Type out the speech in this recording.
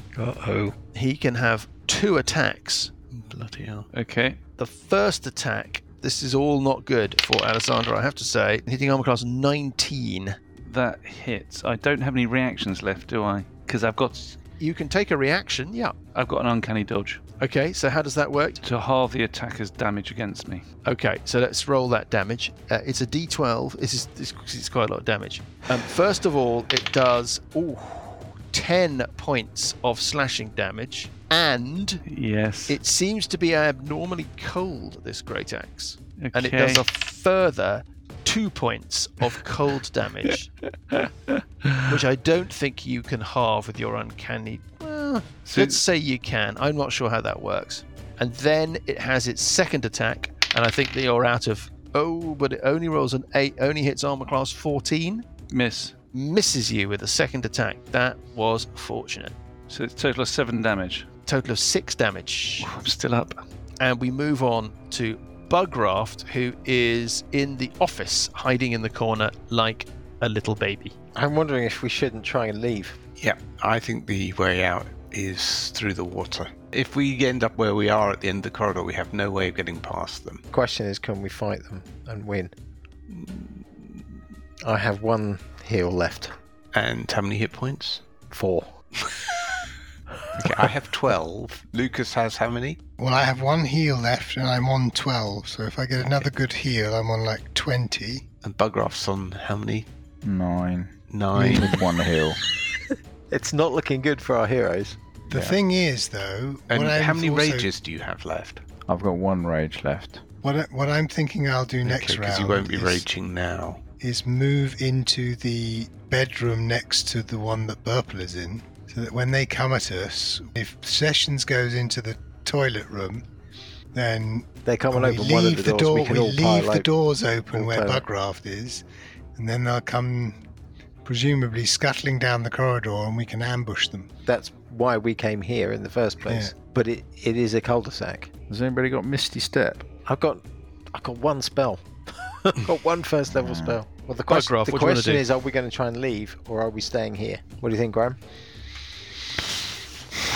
Uh oh. He can have two attacks. Bloody hell. Okay. The first attack, this is all not good for Alessandra, I have to say. Hitting armor class 19. That hits. I don't have any reactions left, do I? Because I've got You can take a reaction, yeah. I've got an uncanny dodge Okay, so how does that work? to halve the attacker's damage against me. Okay, so let's roll that damage. Uh, it's a d12. This is this, it's quite a lot of damage. Um, first of all, it does ooh, 10 points of slashing damage, and Yes. it seems to be abnormally cold, this great axe. okay. And it does a further two points of cold damage, which I don't think you can halve with your uncanny. Well, So- let's say you can. I'm not sure how that works. And then it has its second attack, and I think that you're out of. Oh, but it only rolls an eight, only hits armor class 14, miss. misses you with a second attack. That was fortunate. So it's total of seven damage. Total of six damage. I'm still up. and we move on to Bugraft, who is in the office, hiding in the corner like a little baby. I'm wondering if we shouldn't try and leave. Yeah, I think the way out is through the water. If we end up where we are at the end of the corridor, we have no way of getting past them. Question is, can we fight them and win? I have one heal left. And how many hit points? Four. Okay, I have 12. Lucas has how many? Well, I have one heal left and I'm on 12, so if I get another good heal, I'm on like 20. And Bugraff's on how many? Nine. Nine. With one heal. It's not looking good for our heroes. The Yeah. thing is, though, And what how I'm many also- rages do you have left? I've got one rage left. What, I, what I'm thinking I'll do next round Because you won't be is, raging now. is move into the bedroom next to the one that Burple is in, so that when they come at us, if Sessions goes into the toilet room, then They come and we open one of the leave the doors. we door. can We all pile leave the open. doors open all where pile up. Bugraft is, and then they'll come, presumably scuttling down the corridor, and we can ambush them. That's why we came here in the first place. But it, it is a cul-de-sac. Has anybody got Misty Step? I've got I've got one spell. I've got one first level spell. Well, the question, Graph, the what do you wanna question do? is, are we going to try and leave or are we staying here? What do you think, Graham?